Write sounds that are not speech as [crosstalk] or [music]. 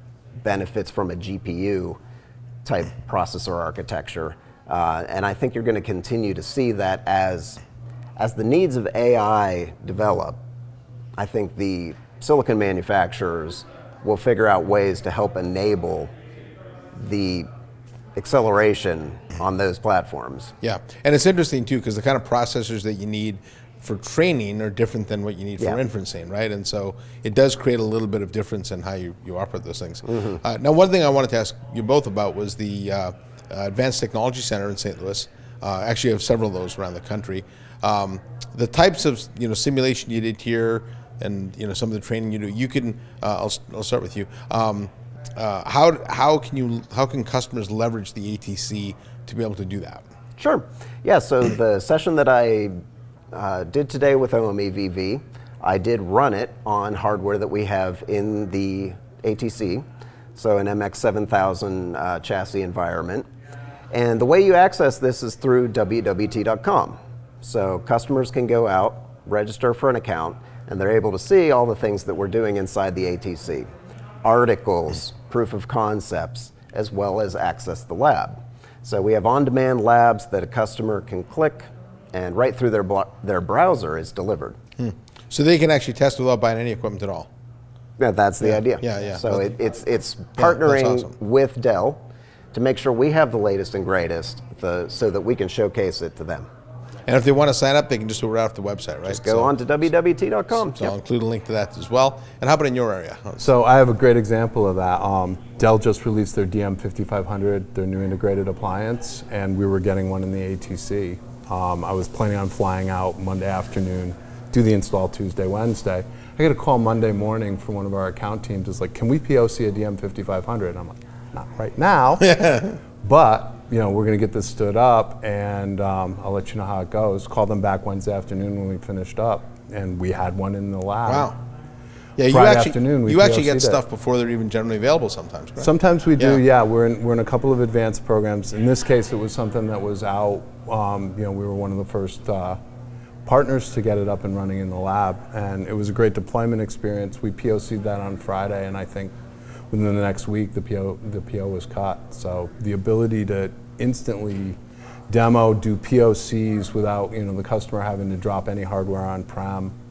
benefits from a GPU type processor architecture? Uh, and I think you're going to continue to see that as as the needs of AI develop. I think the silicon manufacturers will figure out ways to help enable the acceleration on those platforms. Yeah, and it's interesting too because the kind of processors that you need for training are different than what you need for Yeah. inferencing, right? And so it does create a little bit of difference in how you, you operate those things. Mm-hmm. Uh, now, one thing I wanted to ask you both about was the uh, uh, Advanced Technology Center in St. Louis. Uh, actually, I have several of those around the country. Um, the types of you know simulation you did here, and you know some of the training you do. You can. Uh, I'll, I'll start with you. Um, uh, how how can you how can customers leverage the ATC to be able to do that? Sure. Yeah, so the [clears throat] session that I uh, did today with OMEVV, I did run it on hardware that we have in the ATC, so an MX7000 uh, chassis environment. And the way you access this is through WWT.com. So customers can go out, register for an account, and they're able to see all the things that we're doing inside the ATC articles, proof of concepts, as well as access the lab. So we have on-demand labs that a customer can click, and right through their their browser is delivered. Hmm. So they can actually test without buying any equipment at all. Yeah, that's the idea. yeah, yeah. So it, it's it's partnering awesome. with Dell to make sure we have the latest and greatest, the, so that we can showcase it to them. And if they want to sign up, they can just do it right off the website, right? Just go So- on to wwt.com. So I'll include a link to that as well. And how about in your area? So I have a great example of that. Um, Dell just released their DM5500, their new integrated appliance, and we were getting one in the ATC. Um, I was planning on flying out Monday afternoon, do the install Tuesday, Wednesday. I get a call Monday morning from one of our account teams. It's like, can we POC a DM5500? And I'm like, not right now, [laughs] but you know we're going to get this stood up, and um, I'll let you know how it goes. Call them back Wednesday afternoon when we finished up. and we had one in the lab. Wow. Yeah, you Friday actually, afternoon, you actually get it. stuff before they're even generally available sometimes, correct? Sometimes we do, Yeah. yeah. We're in, we're in a couple of advanced programs. In this case, it was something that was out. Um, you know, we were one of the first uh, partners to get it up and running in the lab, and it was a great deployment experience. We POC'd that on Friday, and I think within the next week, the PO the PO was caught. So the ability to instantly demo, do POCs without you know the customer having to drop any hardware on prem.